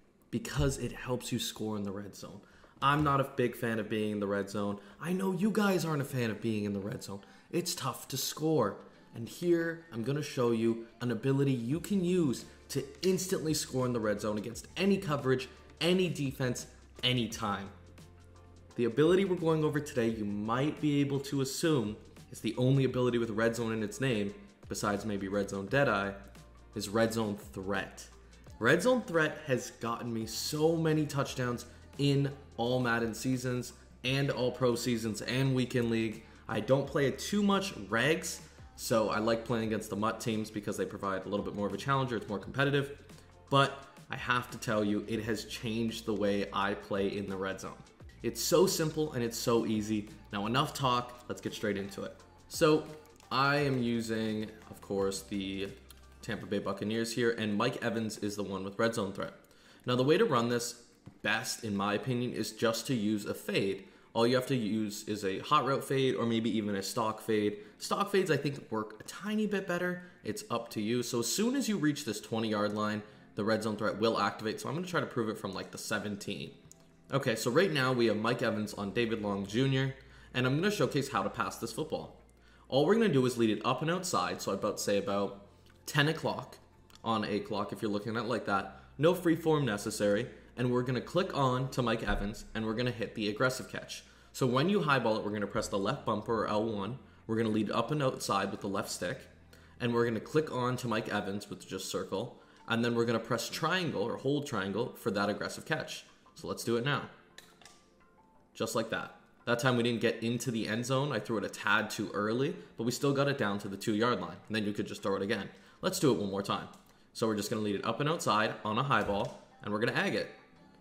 because it helps you score in the red zone. I'm not a big fan of being in the red zone. I know you guys aren't a fan of being in the red zone. It's tough to score. And here I'm going to show you an ability you can use to instantly score in the red zone against any coverage, any defense, anytime. The ability we're going over today, you might be able to assume is the only ability with Red Zone in its name, besides maybe Red Zone Deadeye, is Red Zone Threat. Red Zone Threat has gotten me so many touchdowns in all Madden seasons and all pro seasons and weekend league. I don't play it too much regs, so I like playing against the MUT teams because they provide a little bit more of a challenger, it's more competitive. But I have to tell you, it has changed the way I play in the red zone. It's so simple and it's so easy. Now, enough talk, let's get straight into it. So, I am using, of course, the Tampa Bay Buccaneers here, and Mike Evans is the one with red zone threat. Now, the way to run this best, in my opinion, is just to use a fade. All you have to use is a hot route fade or maybe even a stock fade. Stock fades, I think, work a tiny bit better. It's up to you. So, as soon as you reach this 20 yard line, the red zone threat will activate. So, I'm going to try to prove it from like the 17. Okay, so right now we have Mike Evans on David Long Jr., and I'm going to showcase how to pass this football. All we're going to do is lead it up and outside, so I'd about say about 10 o'clock on A clock if you're looking at it like that. No free form necessary, and we're going to click on to Mike Evans, and we're going to hit the aggressive catch. So when you highball it, we're going to press the left bumper or L1. We're going to lead up and outside with the left stick, and we're going to click on to Mike Evans with just circle, and then we're going to press triangle or hold triangle for that aggressive catch. So let's do it now. Just like that. That time we didn't get into the end zone. I threw it a tad too early, but we still got it down to the two yard line. And then you could just throw it again. Let's do it one more time. So we're just going to lead it up and outside on a high ball, and we're going to egg it.